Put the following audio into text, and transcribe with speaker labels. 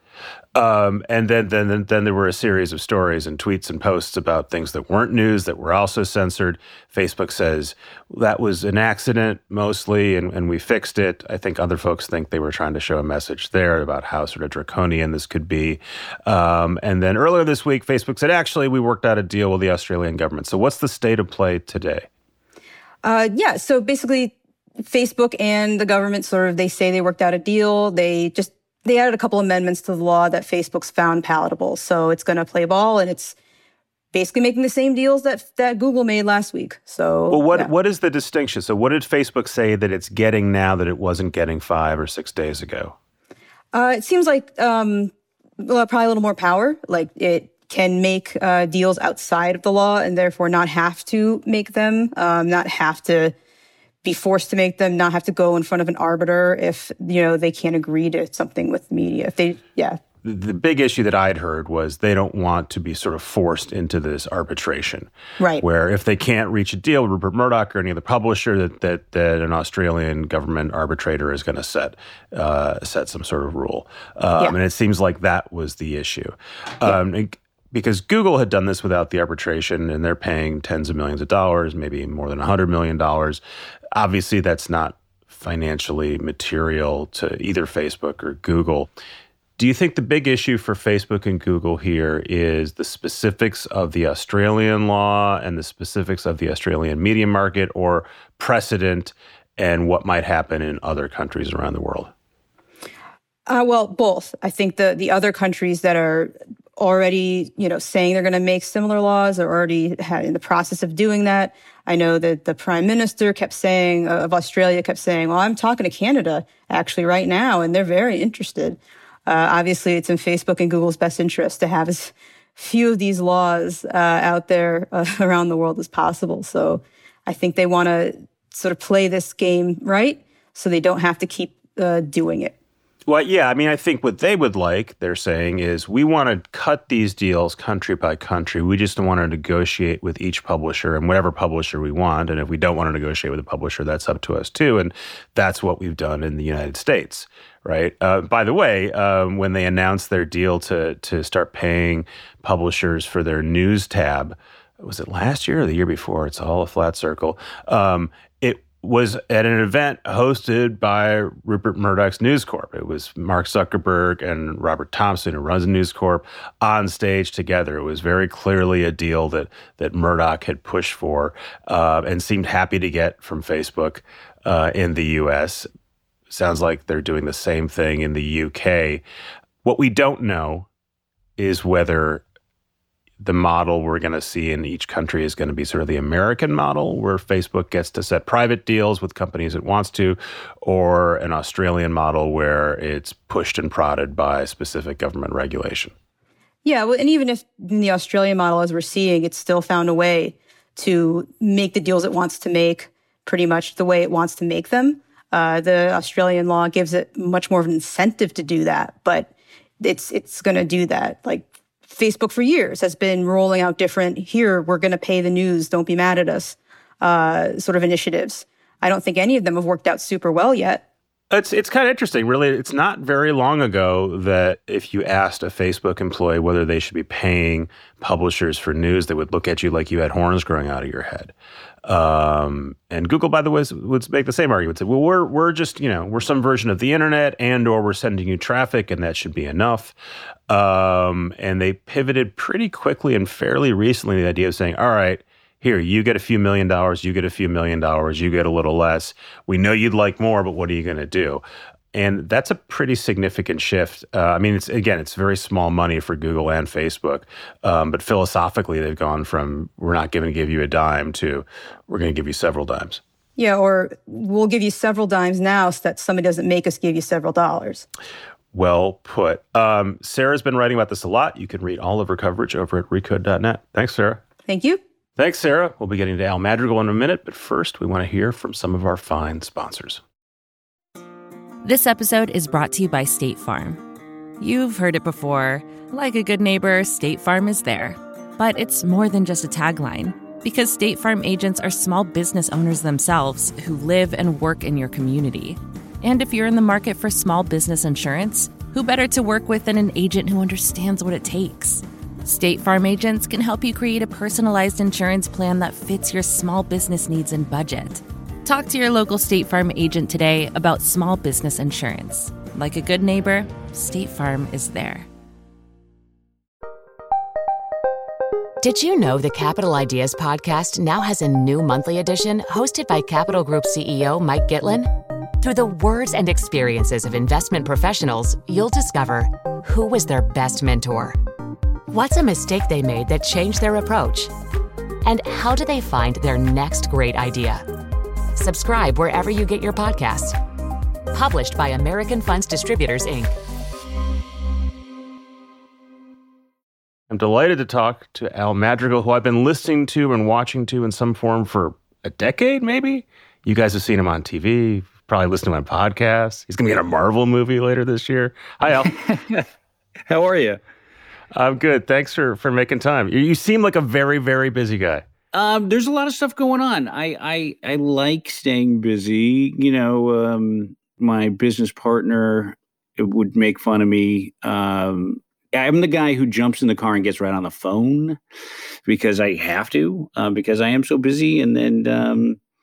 Speaker 1: Um, and then, then, then there were a series of stories and tweets and posts about things that weren't news that were also censored. Facebook says that was an accident mostly, and, and we fixed it. I think other folks think they were trying to show a message there about how sort of draconian this could be. Um, and then earlier this week, Facebook said, actually, we worked out a deal with the Australian government. So, what's the state of play today?
Speaker 2: Uh, yeah, so basically, Facebook and the government sort of they say they worked out a deal. They just they added a couple amendments to the law that Facebook's found palatable. So it's going to play ball and it's basically making the same deals that that Google made last week. So
Speaker 1: Well, what yeah. what is the distinction? So what did Facebook say that it's getting now that it wasn't getting 5 or 6 days ago?
Speaker 2: Uh, it seems like um, well, probably a little more power. Like it can make uh, deals outside of the law and therefore not have to make them, um, not have to be forced to make them not have to go in front of an arbiter if you know they can't agree to something with the media if they yeah
Speaker 1: the big issue that I'd heard was they don't want to be sort of forced into this arbitration.
Speaker 2: Right.
Speaker 1: Where if they can't reach a deal with Rupert Murdoch or any other publisher, that that, that an Australian government arbitrator is going to set uh, set some sort of rule. Um, yeah. And it seems like that was the issue. Um, yeah because Google had done this without the arbitration and they're paying tens of millions of dollars, maybe more than $100 million. Obviously, that's not financially material to either Facebook or Google. Do you think the big issue for Facebook and Google here is the specifics of the Australian law and the specifics of the Australian media market or precedent and what might happen in other countries around the world?
Speaker 2: Uh, well, both. I think the the other countries that are already, you know, saying they're going to make similar laws or already in the process of doing that. I know that the prime minister kept saying uh, of Australia kept saying, well, I'm talking to Canada actually right now, and they're very interested. Uh, obviously, it's in Facebook and Google's best interest to have as few of these laws uh, out there uh, around the world as possible. So I think they want to sort of play this game right so they don't have to keep uh, doing it.
Speaker 1: Well, yeah. I mean, I think what they would like, they're saying, is we want to cut these deals country by country. We just want to negotiate with each publisher and whatever publisher we want. And if we don't want to negotiate with a publisher, that's up to us too. And that's what we've done in the United States, right? Uh, by the way, um, when they announced their deal to to start paying publishers for their news tab, was it last year or the year before? It's all a flat circle. Um, it was at an event hosted by Rupert Murdoch's News Corp. It was Mark Zuckerberg and Robert Thomson, who runs News Corp, on stage together. It was very clearly a deal that that Murdoch had pushed for uh, and seemed happy to get from Facebook uh, in the U.S. Sounds like they're doing the same thing in the U.K. What we don't know is whether the model we're going to see in each country is going to be sort of the American model, where Facebook gets to set private deals with companies it wants to, or an Australian model where it's pushed and prodded by specific government regulation.
Speaker 2: Yeah, well, and even if in the Australian model, as we're seeing, it's still found a way to make the deals it wants to make pretty much the way it wants to make them. Uh, the Australian law gives it much more of an incentive to do that, but it's it's going to do that. Like Facebook for years has been rolling out different, here, we're going to pay the news, don't be mad at us, uh, sort of initiatives. I don't think any of them have worked out super well yet.
Speaker 1: It's it's kind of interesting, really. It's not very long ago that if you asked a Facebook employee whether they should be paying publishers for news, they would look at you like you had horns growing out of your head. Um, and Google, by the way, would make the same argument. Say, well, we're we're just you know we're some version of the internet, and or we're sending you traffic, and that should be enough. Um, and they pivoted pretty quickly and fairly recently the idea of saying, all right, here, you get a few million dollars, you get a few million dollars, you get a little less. We know you'd like more, but what are you going to do? And that's a pretty significant shift. Uh, I mean, it's again, it's very small money for Google and Facebook, um, but philosophically, they've gone from we're not going to give you a dime to we're going to give you several dimes.
Speaker 2: Yeah, or we'll give you several dimes now so that somebody doesn't make us give you several dollars.
Speaker 1: well put. Um, Sara's been writing about this a lot. You can read all of her coverage over at recode.net. Thanks, Sara.
Speaker 2: Thank you.
Speaker 1: Thanks, Sara. We'll be getting to Al Madrigal in a minute, but first, we want to hear from some of our fine sponsors.
Speaker 3: This episode is brought to you by State Farm. You've heard it before. Like a good neighbor, State Farm is there. But it's more than just a tagline, because State Farm agents are small business owners themselves who live and work in your community. And if you're in the market for small business insurance, who better to work with than an agent who understands what it takes? State Farm agents can help you create a personalized insurance plan that fits your small business needs and budget. Talk to your local State Farm agent today about small business insurance. Like a good neighbor, State Farm is there.
Speaker 4: Did you know the Capital Ideas podcast now has a new monthly edition hosted by Capital Group CEO Mike Gitlin? Through the words and experiences of investment professionals, you'll discover who was their best mentor, what's a mistake they made that changed their approach, and how do they find their next great idea. Subscribe wherever you get your podcasts. Published by American Funds Distributors, Inc.
Speaker 1: I'm delighted to talk to Al Madrigal, who I've been listening to and watching to in some form for a decade, maybe. You guys have seen him on TV, probably listened to my podcast. He's going to be in a Marvel movie later this year. Hi, Al.
Speaker 5: How are you?
Speaker 1: I'm good. Thanks for for making time. You, you seem like a very very busy guy.
Speaker 5: Um, there's a lot of stuff going on. I I, I like staying busy. You know, um, my business partner would make fun of me. Um, I'm the guy who jumps in the car and gets right on the phone because I have to, uh, because I am so busy. And then, um,